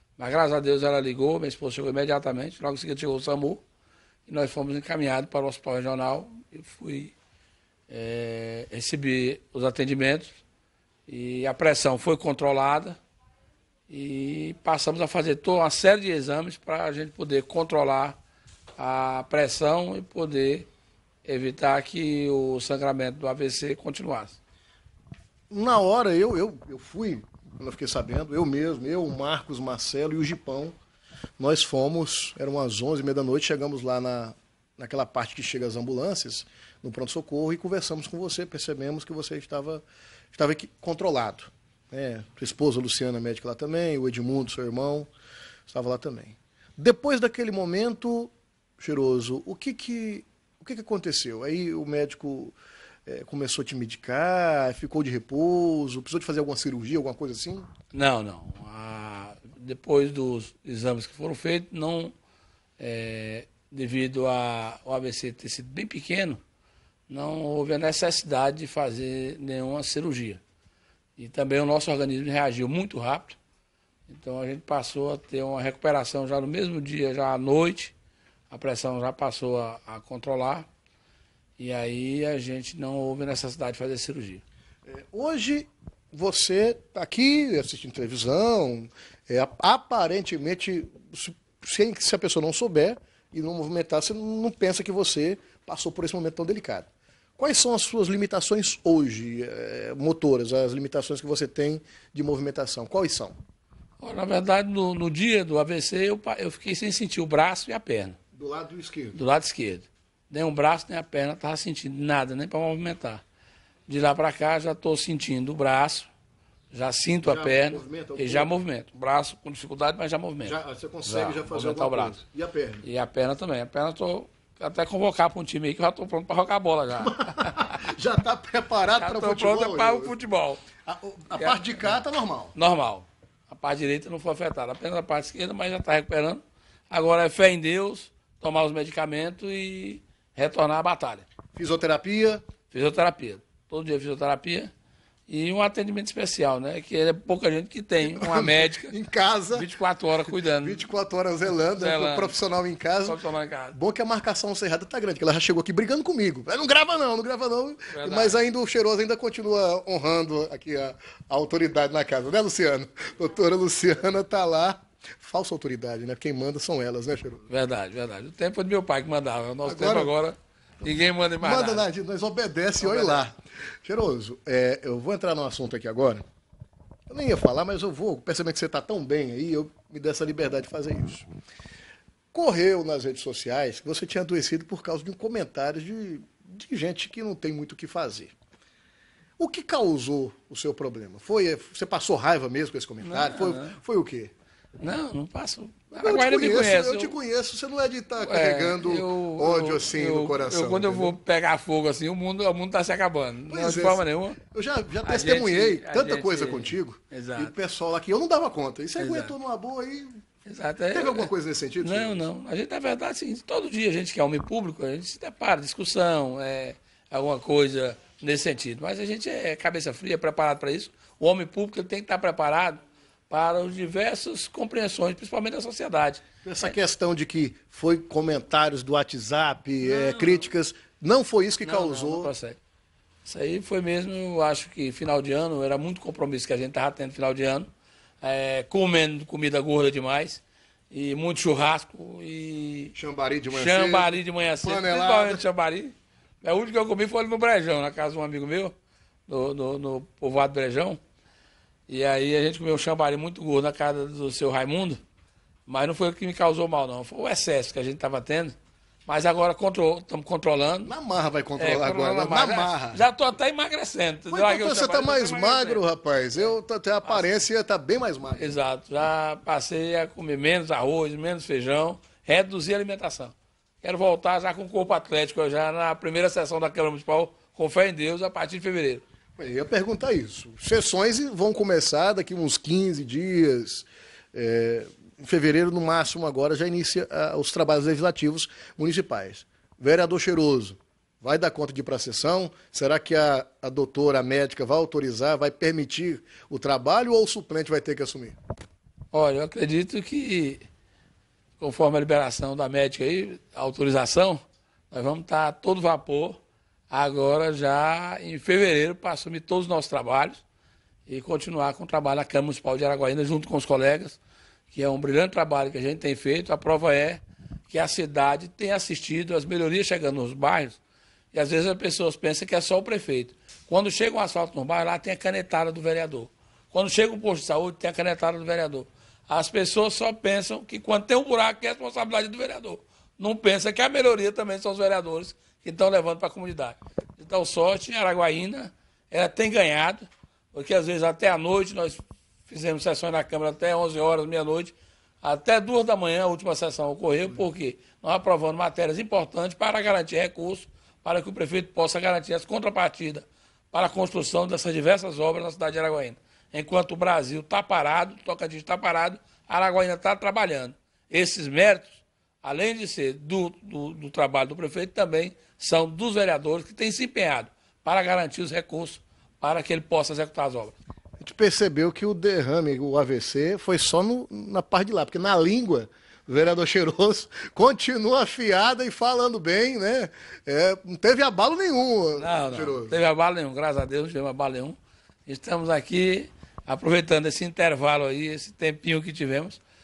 Mas graças a Deus ela ligou, minha esposa chegou imediatamente, logo em seguida chegou o SAMU, nós fomos encaminhados para o hospital regional e fui é, receber os atendimentos. E a pressão foi controlada e passamos a fazer toda uma série de exames para a gente poder controlar a pressão e poder evitar que o sangramento do AVC continuasse. Na hora, eu, eu, eu fui, quando eu fiquei sabendo, eu mesmo, eu, o Marcos, Marcelo e o Gipão, nós fomos, eram umas 11 h da noite, chegamos lá na, naquela parte que chega as ambulâncias, no pronto-socorro, e conversamos com você, percebemos que você estava, estava controlado. Né? Sua esposa, Luciana, médica lá também, o Edmundo, seu irmão, estava lá também. Depois daquele momento, Cheiroso, o que que, o que, que aconteceu? Aí o médico é, começou a te medicar, ficou de repouso, precisou de fazer alguma cirurgia, alguma coisa assim? Não, não. Depois dos exames que foram feitos, não, é, devido ao AVC ter sido bem pequeno, não houve a necessidade de fazer nenhuma cirurgia. E também o nosso organismo reagiu muito rápido. Então a gente passou a ter uma recuperação já no mesmo dia, já à noite. A pressão já passou a, a controlar. E aí a gente não houve necessidade de fazer cirurgia. É, hoje você está aqui assistindo televisão, é, aparentemente, se, se a pessoa não souber e não movimentar, você não pensa que você passou por esse momento tão delicado. Quais são as suas limitações hoje, é, motoras, as limitações que você tem de movimentação? Quais são? Na verdade, no, no dia do AVC, eu, eu, fiquei sem sentir o braço e a perna. Do lado esquerdo? Do lado esquerdo. Nem o braço, nem a perna, estava sentindo nada, nem para movimentar. De lá para cá, já estou sentindo o braço, já sinto já a perna e já movimento. Braço com dificuldade, mas já movimento. Já, você consegue já, já fazer o braço. E a perna? E a perna também. A perna estou até convocar para um time aí que eu já estou pronto para jogar bola já. já está preparado para o futebol? pronto para o futebol. A, a parte de cá está normal? Normal. A parte direita não foi afetada, apenas a parte esquerda, mas já está recuperando. Agora é fé em Deus, tomar os medicamentos e retornar à batalha. Fisioterapia? Fisioterapia. Todo dia fisioterapia. E um atendimento especial, né? Que é pouca gente que tem uma médica. em casa. 24 horas cuidando. 24 horas zelando, zelando. profissional em casa. Profissional em casa. Bom que a marcação cerrada tá grande, que ela já chegou aqui brigando comigo. Não grava não, não grava não. Verdade. Mas ainda o cheiroso ainda continua honrando aqui a, a autoridade na casa, né, Luciano? Doutora Luciana tá lá. Falsa autoridade, né? Quem manda são elas, né, cheiroso? Verdade, verdade. O tempo foi do meu pai que mandava. O nosso agora, tempo agora. Ninguém manda mais manda nada. Manda, nós obedece, olha lá. Cheiroso, é, eu vou entrar num assunto aqui agora. Eu nem ia falar, mas eu vou, percebendo que você está tão bem aí, eu me dei essa liberdade de fazer isso. Correu nas redes sociais que você tinha adoecido por causa de um comentário de, de gente que não tem muito o que fazer. O que causou o seu problema? Foi você passou raiva mesmo com esse comentário? Não, foi, não. foi o quê? Não, não passo. Eu te, conheço, conhece, eu, te conheço, você não é de estar tá carregando é, eu, ódio assim eu, no coração. Eu, quando entendeu? eu vou pegar fogo assim, o mundo o mundo tá se acabando. Pois não é, de forma nenhuma. Eu já, já testemunhei gente, tanta gente, coisa contigo. Exato. E o pessoal aqui, eu não dava conta. E você Exato. aguentou numa boa aí. Exato. Teve é, alguma coisa nesse sentido? Não, não. A gente, na verdade, assim, todo dia a gente que é homem público, a gente se depara, discussão, é, alguma coisa nesse sentido. Mas a gente é cabeça fria, preparado para isso. O homem público ele tem que estar preparado para as diversas compreensões, principalmente da sociedade. Essa é. questão de que foi comentários do WhatsApp, não, é, críticas, não foi isso que não, causou. Não, não Isso aí foi mesmo, eu acho que final de ano, era muito compromisso que a gente estava tendo final de ano, é, comendo comida gorda demais, e muito churrasco e. Chambari de manhã Chambari cedo, de manhã cedo, panelada. principalmente chambari. É, o último que eu comi foi no Brejão, na casa de um amigo meu, no, no, no povoado Brejão. E aí a gente comeu um chambari muito gordo na casa do seu Raimundo, mas não foi o que me causou mal, não. Foi o excesso que a gente estava tendo. Mas agora estamos controlando. Na marra vai controlar é, agora. Na marra. Na marra. Já estou até emagrecendo. Mas então você está mais magro, rapaz. Eu até a aparência está bem mais magra. Exato. Já passei a comer menos arroz, menos feijão, reduzir a alimentação. Quero voltar já com o corpo atlético, já na primeira sessão da Câmara Municipal, com fé em Deus, a partir de fevereiro. Eu ia perguntar isso. Sessões vão começar daqui uns 15 dias. É, em fevereiro, no máximo agora, já inicia ah, os trabalhos legislativos municipais. Vereador Cheiroso, vai dar conta de ir para a sessão? Será que a, a doutora, a médica, vai autorizar, vai permitir o trabalho ou o suplente vai ter que assumir? Olha, eu acredito que, conforme a liberação da médica aí, a autorização, nós vamos estar a todo vapor agora já em fevereiro para assumir todos os nossos trabalhos e continuar com o trabalho na Câmara Municipal de Araguaína junto com os colegas, que é um brilhante trabalho que a gente tem feito. A prova é que a cidade tem assistido as melhorias chegando nos bairros e às vezes as pessoas pensam que é só o prefeito. Quando chega um asfalto no bairro, lá tem a canetada do vereador. Quando chega um posto de saúde, tem a canetada do vereador. As pessoas só pensam que quando tem um buraco, é responsabilidade do vereador. Não pensa que a melhoria também são os vereadores que estão levando para a comunidade. Então, sorte, Araguaína, ela tem ganhado, porque às vezes até a noite, nós fizemos sessões na Câmara até 11 horas, meia-noite, até duas da manhã a última sessão ocorreu, porque nós aprovamos matérias importantes para garantir recursos, para que o prefeito possa garantir as contrapartidas para a construção dessas diversas obras na cidade de Araguaína. Enquanto o Brasil está parado, o Tocantins está parado, a Araguaína está trabalhando. Esses méritos além de ser do, do, do, trabalho do prefeito, também são dos vereadores que têm se empenhado para garantir os recursos para que ele possa executar as obras. A gente percebeu que o derrame, o AVC, foi só no, na parte de lá, porque na língua, o vereador Cheiroso continua afiado e falando bem, né? É, não teve abalo nenhum, não, não, Cheiroso. Não teve abalo nenhum, graças a Deus, não teve abalo nenhum. Estamos aqui aproveitando esse intervalo aí, esse tempinho que tivemos,